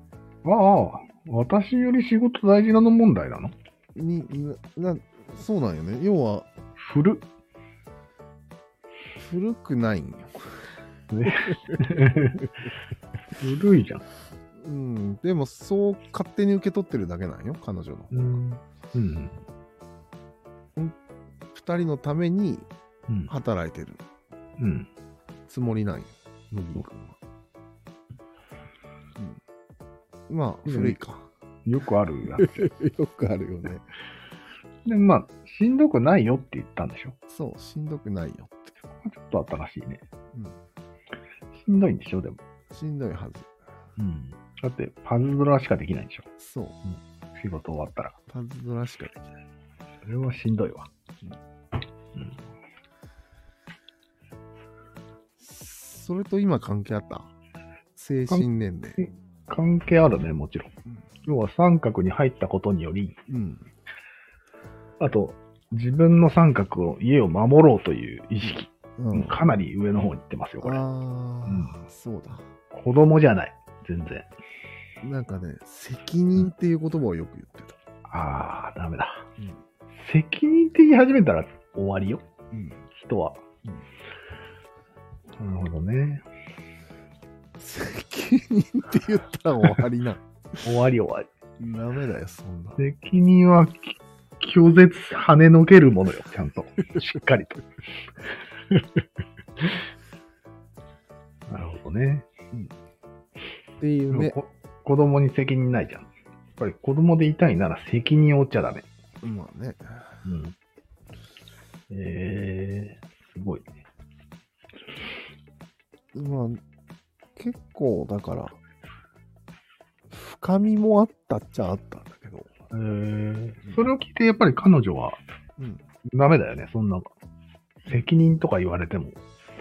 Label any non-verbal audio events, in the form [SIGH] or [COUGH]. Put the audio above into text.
ああ、私より仕事大事なの問題なのにななそうなんよね。要は、古っ。 [LAUGHS] 古くないんよ。古いじゃん。うん。でも、そう勝手に受け取ってるだけなんよ、彼女の。うん。うん。二人のためにうん。働いてるうん。つもりなんよ、麦君は。うん、まあ、うん古いか。よくあるや [LAUGHS] つ。よくあるよね。で、まあ、しんどくないよって言ったんでしょそう、しんどくないよって。ちょっと新しいね。うんしんどいんでしょでも。しんどいはず。うん。だって、パズドラしかできないんでしょそう、仕事終わったら。パズドラしかできない。それはしんどいわ。うん。それと今関係あった精神年齢。関係あるね、もちろんうん。要は三角に入ったことにより、うん。あと、自分の三角を、家を守ろうという意識。うん、あかなり上の方に行ってますよ、これ。あ、そうだ。子供じゃない。全然。なんかね、責任っていう言葉をよく言ってた。あー、ダメだ。うん責任って言い始めたら終わりよ、うん、人は。なるほどね。責任って言ったら終わりな。 [LAUGHS] 終わり終わり。ダメだよ、そんな。責任はき拒絶跳ねのけるものよ、ちゃんと。 [LAUGHS] しっかりと。なるほどね。っていうね。こ子供に責任ないじゃん。やっぱり子供でいたいなら責任を負っちゃダメ。まあね。うん。えー、すごいね。まあ、結構、だから、深みもあったっちゃあったんだけど。えー、それを聞いてやっぱり彼女はうん。ダメだよね、そんな。責任とか言われても。